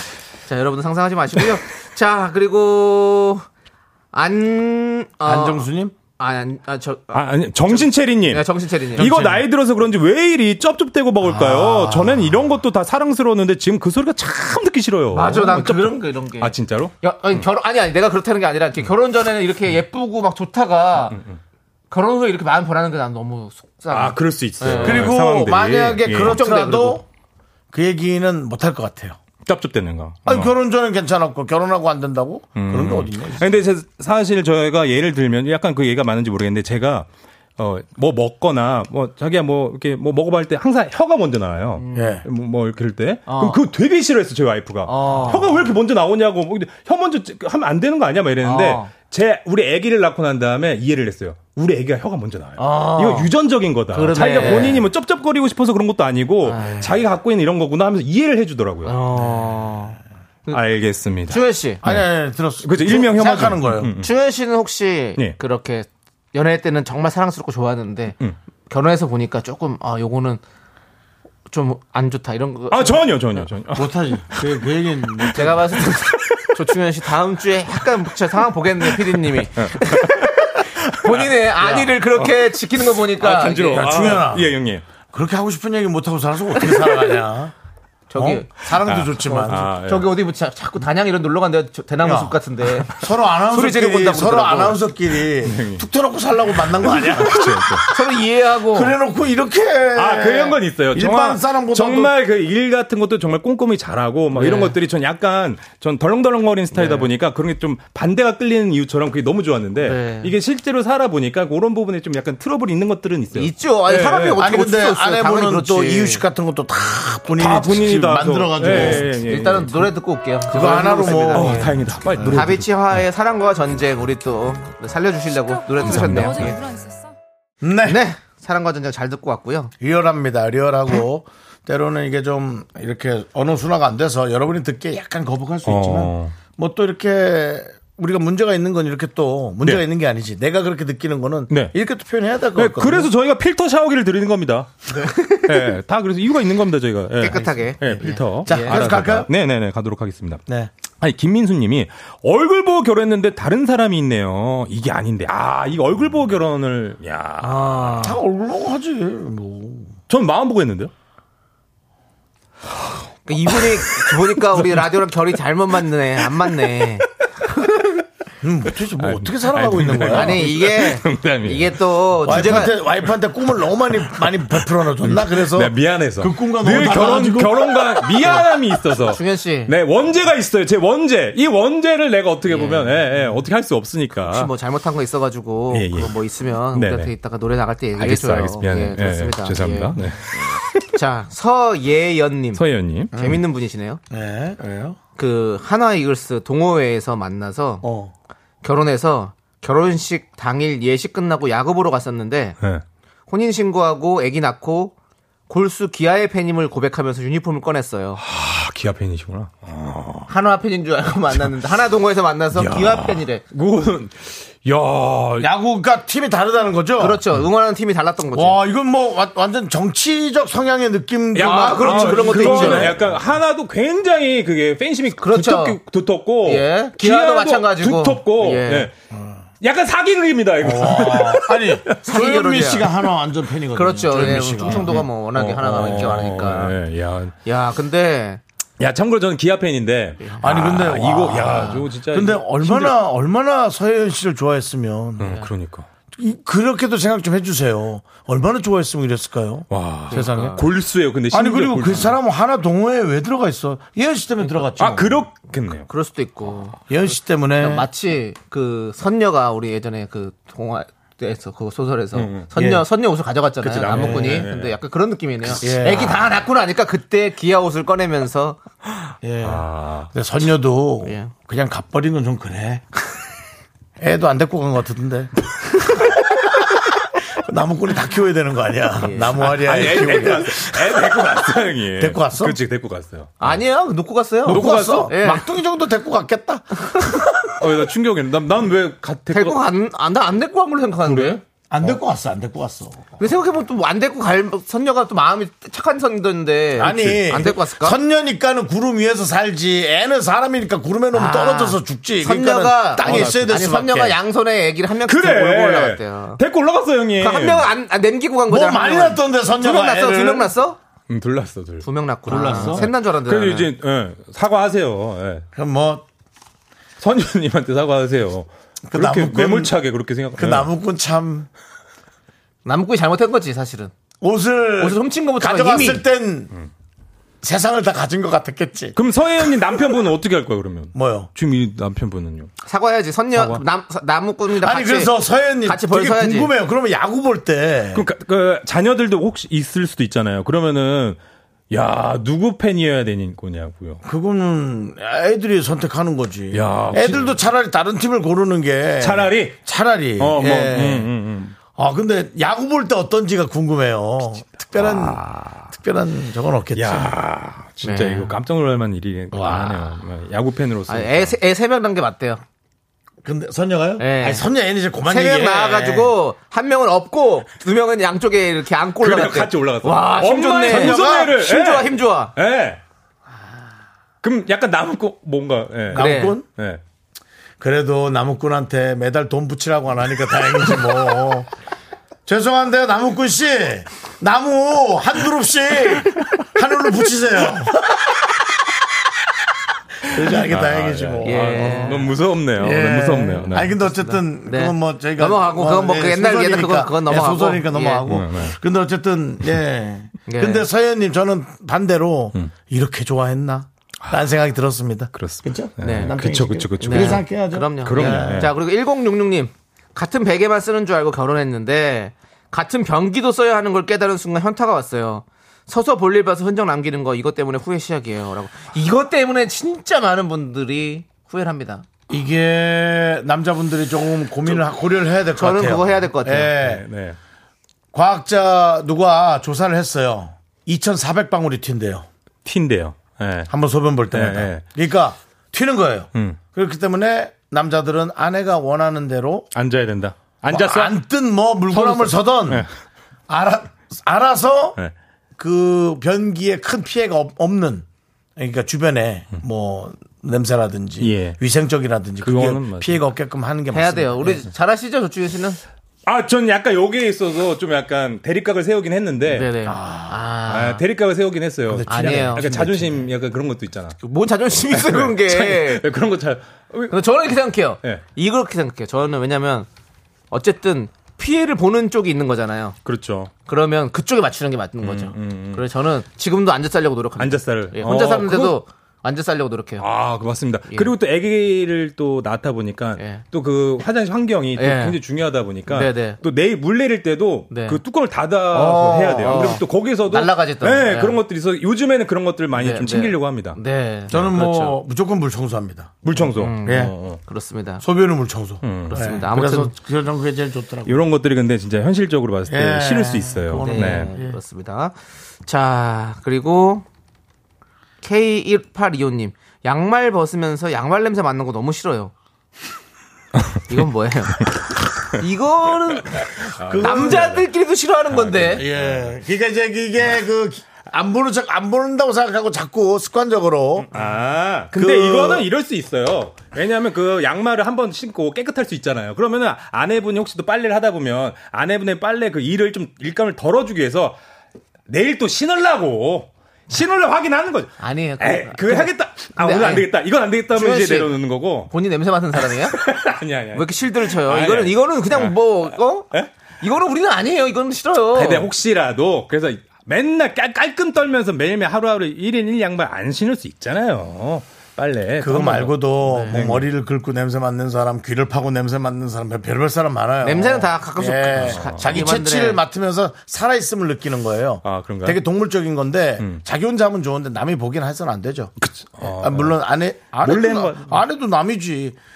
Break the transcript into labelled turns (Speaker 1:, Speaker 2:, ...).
Speaker 1: 자, 여러분들 상상하지 마시고요. 자, 그리고 안 어,
Speaker 2: 안정수님?
Speaker 1: 안안저
Speaker 3: 아, 아니 정신 체리 님.
Speaker 1: 네, 정신 차리네요. 아.
Speaker 3: 이거 나이 들어서 그런지 왜 이리 쩝쩝대고 먹을까요? 전엔 이런 것도 다 사랑스러웠는데 지금 그 소리가 참 듣기 싫어요.
Speaker 1: 맞아, 난
Speaker 3: 쩝쩝-
Speaker 1: 그런 거 이런 게.
Speaker 3: 아 진짜로?
Speaker 1: 여- 아니, 결혼 아니 아니 내가 그렇다는 게 아니라 이렇게 결혼 전에는
Speaker 3: 음.
Speaker 1: 이렇게 예쁘고 막 좋다가 결혼 후에 이렇게 마음 변하는 게 난 너무 속상해.
Speaker 3: 아 그럴 수 있어요.
Speaker 1: 네.
Speaker 2: 그리고
Speaker 3: 상황들이.
Speaker 2: 만약에
Speaker 3: 예.
Speaker 2: 네, 그렇더라도 그 얘기는 못할 것 같아요.
Speaker 3: 쩝쩝대는 거.
Speaker 2: 아니
Speaker 3: 어.
Speaker 2: 결혼 전엔 괜찮았고 결혼하고 안 된다고 그런
Speaker 1: 음.
Speaker 2: 게 어딨냐?
Speaker 3: 아니, 근데 제- 사실 저희가 예를 들면 약간 그 예가 많은지 모르겠는데 제가 어 뭐 먹거나 뭐 자기야 뭐 이렇게 뭐 먹어봐할 때 항상 혀가 먼저 나와요.
Speaker 2: 예.
Speaker 3: 뭐, 뭐 이렇게 할 때. 그럼 그거 되게 싫어했어 저희 와이프가.
Speaker 1: 어.
Speaker 3: 혀가 왜 이렇게 먼저 나오냐고. 뭐, 근데 혀 먼저 찍- 하면 안 되는 거 아니야? 막 이랬는데
Speaker 1: 어.
Speaker 3: 제 우리 아기를 낳고 난 다음에 이해를 했어요. 우리 아기가 혀가 먼저 나와요.
Speaker 1: 어.
Speaker 3: 이거 유전적인 거다.
Speaker 1: 그러네.
Speaker 3: 자기가 본인이 뭐 쩝쩝거리고 싶어서 그런 것도 아니고 자기가 갖고 있는 이런 거구나 하면서 이해를 해주더라고요. 네.
Speaker 1: 어.
Speaker 3: 알겠습니다.
Speaker 1: 주현 씨.
Speaker 2: 아니 아니 들었어.
Speaker 3: 그죠, 일명 혐오죠.
Speaker 2: 생각하는
Speaker 1: 음,
Speaker 2: 거예요.
Speaker 1: 주현 씨는 혹시
Speaker 3: 예.
Speaker 1: 그렇게 연애 때는 정말 사랑스럽고 좋았는데
Speaker 2: 음.
Speaker 1: 결혼해서 보니까 조금 아 요거는 좀 안 좋다 이런 거
Speaker 3: 아 전혀 전혀 전혀.
Speaker 2: 못하지. 그, 그 얘기는
Speaker 1: 제가 봤을 때 조충현 씨 다음 주에 약간 저 상황 보겠네요,
Speaker 2: 예.
Speaker 1: 피디님이.
Speaker 2: 아,
Speaker 1: 본인의 안위를
Speaker 2: 어.
Speaker 1: 그렇게 지키는 거 보니까 이게
Speaker 2: 야, 중현아.
Speaker 3: 예 형님.
Speaker 2: 그렇게 하고 싶은 얘기 못 하고 살아서 어떻게 살아가냐?
Speaker 1: 저기
Speaker 2: 어? 사랑도 좋지만
Speaker 3: 아, 예.
Speaker 1: 저기 어디 뭐 자, 자꾸 단양 이런 놀러 간데 대나무
Speaker 2: 야.
Speaker 1: 숲 같은데
Speaker 2: 서로
Speaker 1: 소리
Speaker 2: 아나운서끼리
Speaker 1: 지르고 온다고
Speaker 2: 서로
Speaker 1: 그러더라고. 네,
Speaker 2: 아나운서끼리 툭 터놓고 살라고 만난 거 아니야?
Speaker 1: 서로 이해하고
Speaker 2: 그래놓고 이렇게
Speaker 3: 아 그런 건 있어요.
Speaker 2: 네. 일반
Speaker 3: 정말,
Speaker 2: 사람보다도 네.
Speaker 3: 정말 그 일 같은 것도 정말 꼼꼼히 잘하고 막 이런 것들이 전 약간 전 덜렁덜렁거리는 스타일이다 보니까 그런 게 좀 반대가 끌리는 이유처럼 그게 너무 좋았는데
Speaker 1: 네.
Speaker 3: 이게 실제로 살아보니까 그런 부분에 좀 약간 트러블이 있는 것들은 있어요.
Speaker 1: 있죠. 아니
Speaker 3: 예,
Speaker 1: 사람이
Speaker 3: 예.
Speaker 1: 어떻게
Speaker 2: 아니 근데
Speaker 1: 어쩔 수 없어요. 당연히
Speaker 2: 아내분은 또
Speaker 1: 그렇지.
Speaker 2: 이유식 같은 것도 다 본인이,
Speaker 3: 다 아, 본인이 다
Speaker 2: 만들어가지고
Speaker 3: 예, 예, 예.
Speaker 1: 일단은 노래 듣고 올게요.
Speaker 2: 그거 하나로 뭐
Speaker 3: 어, 다행이다. 빨리 노래.
Speaker 1: 다비치화의 사랑과 전쟁 우리 또 살려주시려고 노래 들으셨네요.
Speaker 4: 어제
Speaker 1: 예.
Speaker 4: 불안 있었어?
Speaker 2: 네.
Speaker 1: 네, 사랑과 전쟁 잘 듣고 왔고요.
Speaker 2: 리얼합니다. 리얼하고 때로는 이게 좀 이렇게 언어 순화가 안 돼서 여러분이 듣기에 약간 거북할 수 있지만
Speaker 3: 어.
Speaker 2: 뭐 또 이렇게 우리가 문제가 있는 건 이렇게 또 문제가
Speaker 3: 네.
Speaker 2: 있는 게 아니지. 내가 그렇게 느끼는 거는
Speaker 3: 네.
Speaker 2: 이렇게 또 표현해야 될 것
Speaker 3: 네,
Speaker 2: 같거든요.
Speaker 3: 그래서 저희가 필터 샤워기를 드리는 겁니다. 네. 다 그래서 이유가 있는 겁니다, 저희가. 예.
Speaker 1: 깨끗하게.
Speaker 3: 예, 필터.
Speaker 2: 자,
Speaker 3: 예.
Speaker 2: 계속 갈까요?
Speaker 3: 네네네, 가도록 하겠습니다.
Speaker 2: 네.
Speaker 3: 아니 김민수님이 얼굴 보고 결혼했는데 다른 사람이 있네요. 이게 아닌데 아 이거 얼굴 보고 결혼을 야.
Speaker 2: 다 얼굴로 하지. 뭐.
Speaker 3: 전 마음 보고 했는데요.
Speaker 1: 그 이분이 보니까 우리 라디오랑 결이 잘못 맞네, 안 맞네.
Speaker 2: 음, 도대체 뭐 어떻게 살아가고 있는 거야?
Speaker 1: 아니 이게
Speaker 3: 네. 농담이에요.
Speaker 1: 이게 또 주제가
Speaker 2: 와이프한테 와이프한테 꿈을 너무 많이 많이 베풀어 놔줬나 그래서
Speaker 3: 네, 미안해서.
Speaker 2: 그 꿈과
Speaker 3: 늘
Speaker 2: 너무
Speaker 3: 결혼
Speaker 2: 달라가지고.
Speaker 3: 결혼과 미안함이 있어서.
Speaker 1: 중현 씨.
Speaker 3: 네 원죄가 있어요. 제 원죄 이 원죄를 내가 어떻게 보면 예, 예, 어떻게 할 수 없으니까.
Speaker 1: 혹시 뭐 잘못한 거 있어가지고
Speaker 3: 예, 예.
Speaker 1: 그거 뭐 있으면
Speaker 3: 네네.
Speaker 1: 우리한테 이따가 노래 나갈 때 얘기해
Speaker 3: 알겠어,
Speaker 1: 줘요.
Speaker 3: 알겠어, 미안해. 예,
Speaker 1: 그렇습니다.
Speaker 3: 예, 죄송합니다.
Speaker 1: 예.
Speaker 3: 네.
Speaker 1: 자 서예연님
Speaker 3: 서예연님.
Speaker 1: 재밌는 분이시네요.
Speaker 2: 네, 그래요.
Speaker 1: 그 한화 이글스 동호회에서 만나서
Speaker 2: 어.
Speaker 1: 결혼해서 결혼식 당일 예식 끝나고 야구 보러 갔었는데
Speaker 3: 예.
Speaker 1: 혼인 신고하고 아기 낳고 골수 기아의 팬임을 고백하면서 유니폼을 꺼냈어요.
Speaker 3: 아 기아 팬이시구나.
Speaker 1: 한화 팬인 줄 알고 만났는데 한화 동호회에서 만나서 기아 팬이래.
Speaker 3: 그거는 야,
Speaker 2: 야구가 팀이 다르다는 거죠?
Speaker 1: 그렇죠. 응원하는 팀이 달랐던 거죠.
Speaker 2: 와, 이건 뭐 와- 완전 정치적 성향의 느낌도
Speaker 3: 야, 아,
Speaker 2: 막- 어,
Speaker 1: 그렇죠. 그런 것도
Speaker 3: 그거는
Speaker 1: 있죠.
Speaker 3: 약간 하나도 굉장히 그게 팬심이
Speaker 1: 그렇죠.
Speaker 3: 두텁, 두텁고
Speaker 1: 예. 기아도
Speaker 3: 기아도
Speaker 1: 마찬가지고.
Speaker 3: 두텁고
Speaker 1: 예. 어,
Speaker 3: 예. 약간 사기극입니다 이거.
Speaker 2: 와. 아니, 조현미
Speaker 1: 결혼이야.
Speaker 2: 씨가 한화 완전 팬이거든요.
Speaker 1: 그렇죠.
Speaker 2: 조현미
Speaker 3: 네,
Speaker 1: 예,
Speaker 2: 씨가.
Speaker 1: 충청도가 뭐
Speaker 2: 어,
Speaker 1: 워낙에 하나가 인기가 많으니까.
Speaker 3: 어, 예, 야,
Speaker 1: 야, 근데
Speaker 3: 야, 참고로 저는 기아 팬인데.
Speaker 2: 아니 근데
Speaker 3: 아, 이거 야, 저 진짜.
Speaker 2: 근데
Speaker 1: 어,
Speaker 3: 이거
Speaker 2: 얼마나 얼마나 서혜연 씨를 좋아했으면
Speaker 3: 힘들- 어, 그러니까.
Speaker 2: 이- 그렇게도 생각 좀 해주세요. 얼마나 좋아했으면 이랬을까요?
Speaker 3: 와.
Speaker 2: 세상에.
Speaker 3: 골수예요. 근데 그러니까.
Speaker 2: 아니
Speaker 3: 심지어
Speaker 2: 그리고 그
Speaker 3: 골수.
Speaker 2: 사람은 하나 동호회에 왜 들어가 있어? 예은 씨 때문에 들어갔죠.
Speaker 3: 아, 그렇겠네요.
Speaker 1: 그럴 수도 있고.
Speaker 2: 예은 씨 때문에
Speaker 1: 마치 그 선녀가 우리 예전에 그 동화 에서 그 소설에서 선녀
Speaker 2: 예.
Speaker 1: 선녀 옷을 가져갔잖아요
Speaker 3: 그치, 남편.
Speaker 1: 남무꾼이
Speaker 3: 예, 예,
Speaker 1: 근데 약간 그런 느낌이네요.
Speaker 2: 예.
Speaker 1: 애기 다 낳고 나니까 그때 기아 옷을 꺼내면서
Speaker 2: 예.
Speaker 3: 아.
Speaker 2: 근데 선녀도
Speaker 1: 예.
Speaker 2: 그냥 갚버린 건 좀 그래. 애도 안 데리고 간 것 같던데. 나무꾼이 다 키워야 되는 거 아니야? 나무알이야.
Speaker 3: 예.
Speaker 1: 예,
Speaker 3: 아니, 애, 애,
Speaker 2: 키우고.
Speaker 3: 데리고 갔어요. 애 데리고 갔어요, 형이.
Speaker 2: 데리고 갔어?
Speaker 3: 그치, 데리고 갔어요.
Speaker 1: 아니에요 놓고 갔어요.
Speaker 2: 놓고 갔어?
Speaker 1: 예.
Speaker 2: 막둥이 정도 데리고 갔겠다.
Speaker 3: 어, 나 충격이네. 난왜 데리고
Speaker 1: 데리고
Speaker 3: 갔
Speaker 1: 안안안 데리고 간 걸로 생각하는데.
Speaker 2: 안 데리고 갔어, 안 데리고 갔어.
Speaker 1: 근데 생각해보면 또 안 데리고 갈 선녀가 또 마음이 착한 선녀인데
Speaker 2: 아니,
Speaker 1: 안 데리고 갔을까?
Speaker 2: 선녀니까는 구름 위에서 살지, 애는 사람이니까 구름에 놓으면
Speaker 1: 아,
Speaker 2: 떨어져서 죽지.
Speaker 1: 선녀가
Speaker 2: 그러니까는 땅에 있어야 될
Speaker 1: 아니
Speaker 2: 수밖에.
Speaker 1: 선녀가 양손에 아기를 한 명씩
Speaker 3: 그래.
Speaker 1: 몰고 올라갔대요. 그러니까
Speaker 3: 데리고 올라갔어, 형이.
Speaker 1: 그한 명은 안, 안 남기고 간
Speaker 2: 뭐
Speaker 1: 거잖아.
Speaker 2: 많이 났던데,
Speaker 1: 두명
Speaker 2: 선녀가.
Speaker 1: 났어?
Speaker 2: 애를.
Speaker 1: 두 명 났어?
Speaker 3: 음, 둘 났어, 둘.
Speaker 1: 두 명 났구나.
Speaker 2: 몰랐어?
Speaker 1: 셋난 줄 알았는데.
Speaker 3: 그래서
Speaker 1: 나는.
Speaker 3: 이제, 예, 사과하세요. 예.
Speaker 2: 그럼 뭐,
Speaker 3: 선유님한테 사과하세요.
Speaker 2: 그
Speaker 3: 그렇게
Speaker 2: 나무꾼-
Speaker 3: 매몰차게 그렇게 생각. 예.
Speaker 2: 그 나무꾼 참,
Speaker 1: 남국이 잘못한 거지 사실은.
Speaker 2: 옷을,
Speaker 1: 옷을 훔친 것부터
Speaker 2: 가져갔을
Speaker 1: 이미. 음.
Speaker 2: 땐 세상을 다 가진 것 같았겠지.
Speaker 3: 그럼 서혜연님 남편분은 어떻게 할 거야 그러면?
Speaker 2: 뭐요? 네.
Speaker 3: 지금 이 남편분은요?
Speaker 1: 사과해야지. 선녀
Speaker 3: 사과.
Speaker 1: 남 남국이랑
Speaker 2: 아니
Speaker 1: 같이
Speaker 2: 그래서 서현님
Speaker 1: 같이
Speaker 2: 되게
Speaker 1: 벌써야지.
Speaker 2: 궁금해요. 그러면 야구 볼 때
Speaker 3: 그러니까 그 자녀들도 혹시 있을 수도 있잖아요. 그러면은 야 누구 팬이어야 되는 거냐고요.
Speaker 2: 네. 그거는 애들이 선택하는 거지.
Speaker 3: 야,
Speaker 2: 애들도 차라리 다른 팀을 고르는 게
Speaker 3: 차라리
Speaker 2: 차라리.
Speaker 3: 어 뭐
Speaker 2: 예.
Speaker 3: 음, 음, 음.
Speaker 2: 아 근데 야구 볼 때 어떤지가 궁금해요. 특별한
Speaker 1: 아.
Speaker 2: 특별한 저건 없겠지.
Speaker 3: 야 진짜
Speaker 1: 네.
Speaker 3: 이거 깜짝 놀랄만 일이 많네요. 야구
Speaker 2: 아,
Speaker 3: 팬으로서
Speaker 1: 아, 애세명 단계 맞대요.
Speaker 2: 근데 선녀가요?
Speaker 1: 예.
Speaker 2: 아니 선녀 애는 이제 그만
Speaker 1: 세 명
Speaker 2: 얘기해.
Speaker 1: 나와가지고 한 명은 업고 두 명은 양쪽에 이렇게 안고
Speaker 3: 그래요,
Speaker 1: 올라갔대.
Speaker 3: 그러니까 같이 올라갔어.
Speaker 1: 와, 힘
Speaker 3: 엄마의
Speaker 1: 좋네.
Speaker 3: 선녀가?
Speaker 1: 힘 좋아,
Speaker 3: 예.
Speaker 1: 힘 좋아.
Speaker 3: 예. 그럼 약간 남고 뭔가 예.
Speaker 1: 그래.
Speaker 2: 나무꾼?
Speaker 3: 예.
Speaker 2: 그래도 나무꾼한테 매달 돈 붙이라고 안 하니까 다행이지 뭐. 죄송한데요, 나무꾼 씨. 나무 한 그룹씩 하늘로 붙이세요. 그래서 알게 다행이지 뭐.
Speaker 1: 예.
Speaker 3: 아, 너무 무섭네요.
Speaker 2: 예.
Speaker 3: 너무 무섭네요. 네.
Speaker 2: 아니 근데 어쨌든
Speaker 1: 네.
Speaker 2: 그건 뭐 저희가 예,
Speaker 1: 넘어가고, 그건 뭐그 옛날
Speaker 2: 소설이니까.
Speaker 1: 옛날 그건- 그건
Speaker 2: 예,
Speaker 1: 넘어가고.
Speaker 2: 소설이니까
Speaker 1: 예.
Speaker 2: 넘어가고.
Speaker 3: 네, 네.
Speaker 2: 근데 어쨌든 예.
Speaker 1: 예.
Speaker 2: 근데 서현님 저는 반대로 이렇게 좋아했나? 라는 생각이 들었습니다.
Speaker 3: 음. 그렇습니다.
Speaker 2: 그쵸?
Speaker 3: 네.
Speaker 2: 남편이
Speaker 3: 그쵸,
Speaker 2: 지금.
Speaker 3: 그쵸, 그쵸.
Speaker 2: 네. 그래서
Speaker 3: 그쵸.
Speaker 2: 함께 해야죠.
Speaker 1: 그럼요.
Speaker 3: 그럼요.
Speaker 1: 예.
Speaker 3: 예.
Speaker 1: 자, 그리고 1066님. 같은 베개만 쓰는 줄 알고 결혼했는데, 같은 변기도 써야 하는 걸 깨달은 순간 현타가 왔어요. 서서 볼일 봐서 흔적 남기는 거, 이것 때문에 후회 시작이에요. 라고. 이것 때문에 진짜 많은 분들이 후회를 합니다.
Speaker 2: 이게 남자분들이 조금 고민을 하- 고려를 해야 될 것 같아요.
Speaker 1: 저는 그거 해야 될것 같아요.
Speaker 2: 예.
Speaker 3: 네.
Speaker 2: 과학자 누가 조사를 했어요. 2,400방울이 튄대요.
Speaker 3: 틴데요. 예.
Speaker 2: 한번 소변 볼 때마다.
Speaker 3: 예, 예.
Speaker 2: 그러니까 튀는 거예요.
Speaker 3: 음.
Speaker 2: 그렇기 때문에 남자들은 아내가 원하는 대로
Speaker 3: 앉아야 된다. 앉았어?
Speaker 2: 안뜬 뭐 물구나물 서던
Speaker 3: 예.
Speaker 2: 알아, 알아서
Speaker 3: 예.
Speaker 2: 그 변기에 큰 피해가 없- 없는 그러니까 주변에 뭐 냄새라든지
Speaker 3: 예.
Speaker 2: 위생적이라든지 그게
Speaker 3: 그거는 맞아요.
Speaker 2: 피해가 없게끔 하는 게
Speaker 1: 해야
Speaker 2: 맞습니다. 네.
Speaker 1: 돼요. 우리 잘하시죠, 조충현 씨는?
Speaker 3: 아, 전 약간 여기에 있어서 좀 약간 대립각을 세우긴 했는데.
Speaker 1: 네네.
Speaker 3: 아, 대립각을 세우긴 했어요.
Speaker 1: 아니에요.
Speaker 3: 약간 자존심 약간 그런 것도 있잖아.
Speaker 1: 뭔 자존심이 있어, 그런 게.
Speaker 3: 예, 그런 거 잘.
Speaker 1: 근데 저는 이렇게 생각해요.
Speaker 3: 예.
Speaker 1: 이렇게 생각해요. 저는 왜냐면, 어쨌든, 피해를 보는 쪽이 있는 거잖아요.
Speaker 3: 그렇죠.
Speaker 1: 그러면 그쪽에 맞추는 게 맞는 거죠. 그래서 저는 지금도 앉아 살려고 노력합니다.
Speaker 3: 앉아살을.
Speaker 1: 예, 혼자
Speaker 3: 어,
Speaker 1: 사는데도 앉아 살려고 노력해요.
Speaker 3: 아, 그 맞습니다. 그리고 또 아기를 또 낳다 보니까
Speaker 1: 예.
Speaker 3: 또 그 화장실 환경이 또
Speaker 1: 예.
Speaker 3: 굉장히 중요하다 보니까
Speaker 1: 네네.
Speaker 3: 또 내일 물 내릴 때도
Speaker 1: 네.
Speaker 3: 그 뚜껑을 닫아서
Speaker 1: 어,
Speaker 3: 해야 돼요.
Speaker 1: 어.
Speaker 3: 그럼 또 거기서도
Speaker 1: 날라가지 또.
Speaker 3: 네,
Speaker 1: 예.
Speaker 3: 그런 것들이 있어. 요즘에는 그런 것들을 많이
Speaker 1: 네,
Speaker 3: 좀
Speaker 1: 네.
Speaker 3: 챙기려고 합니다.
Speaker 1: 네.
Speaker 2: 저는 뭐
Speaker 1: 그렇죠.
Speaker 2: 무조건 물 청소합니다.
Speaker 3: 물 청소.
Speaker 1: 음,
Speaker 2: 예.
Speaker 1: 그렇습니다.
Speaker 2: 소변은 물 청소.
Speaker 3: 음.
Speaker 2: 네.
Speaker 1: 그렇습니다. 아무튼-
Speaker 2: 그래서 그런 그게 제일 좋더라고요.
Speaker 3: 이런 것들이 근데 진짜 현실적으로 봤을 때
Speaker 2: 예.
Speaker 3: 싫을 수 있어요. 네.
Speaker 2: 그거는
Speaker 1: 네. 네, 그렇습니다. 자, 그리고 K1825님. 양말 벗으면서 양말 냄새 맡는 거 너무 싫어요. 이건 뭐예요? 이거는
Speaker 2: 아, 그거는- 아,
Speaker 1: 남자들끼리도 싫어하는 건데.
Speaker 2: 예. 그러니까 이제 이게 그 안 보는 척 안 보는다고 생각하고 자꾸 습관적으로
Speaker 3: 아, 근데
Speaker 2: 그-
Speaker 3: 이거는 이럴 수 있어요. 왜냐하면 그 양말을 한 번 신고 깨끗할 수 있잖아요. 그러면은 아내분이 혹시 또 빨래를 하다 보면 아내분의 빨래 그 일을 좀 일감을 덜어주기 위해서 내일 또 신으려고 신으려 확인하는 거죠.
Speaker 1: 아니에요. 그-
Speaker 3: 에이, 그거 하겠다. 아,
Speaker 1: 근데
Speaker 3: 오늘 안
Speaker 1: 아니-
Speaker 3: 되겠다. 이건 안 되겠다 하면
Speaker 1: 주현
Speaker 3: 이제
Speaker 1: 씨.
Speaker 3: 내려놓는 거고.
Speaker 1: 본인 냄새 맡은 사람이에요?
Speaker 2: 네.
Speaker 3: 아니, 아니,
Speaker 1: 왜
Speaker 3: 아니.
Speaker 1: 이렇게 실드를 쳐요?
Speaker 3: 아니,
Speaker 1: 이거는
Speaker 3: 아니.
Speaker 1: 이거는 그냥 뭐 어?
Speaker 2: 네?
Speaker 3: 예?
Speaker 1: 이거는 우리는 아니에요. 이건 싫어요.
Speaker 3: 근데 혹시라도 그래서 맨날 깔, 깔끔 떨면서 매일매일 하루하루 1인 1양말 안 신을 수 있잖아요. 네. 빨래.
Speaker 2: 그거
Speaker 3: 한 번도.
Speaker 2: 말고도 뭐 머리를 긁고 냄새 맡는 사람, 귀를 파고 냄새 맡는 사람, 별- 별별 사람 많아요.
Speaker 1: 냄새는 다 가끔씩
Speaker 2: 예.
Speaker 1: 가끔씩 가-
Speaker 2: 자기
Speaker 1: 자기만들의-
Speaker 2: 채취를 맡으면서 살아있음을 느끼는 거예요. 음.
Speaker 3: 아, 그런가요?
Speaker 2: 되게 동물적인 건데 자기 혼자 하면 좋은데 남이 보긴 해서는 안 되죠. 아, 물론 아내
Speaker 3: 몰래
Speaker 2: 아내도,
Speaker 3: 한
Speaker 2: 나- 아내도 남이지.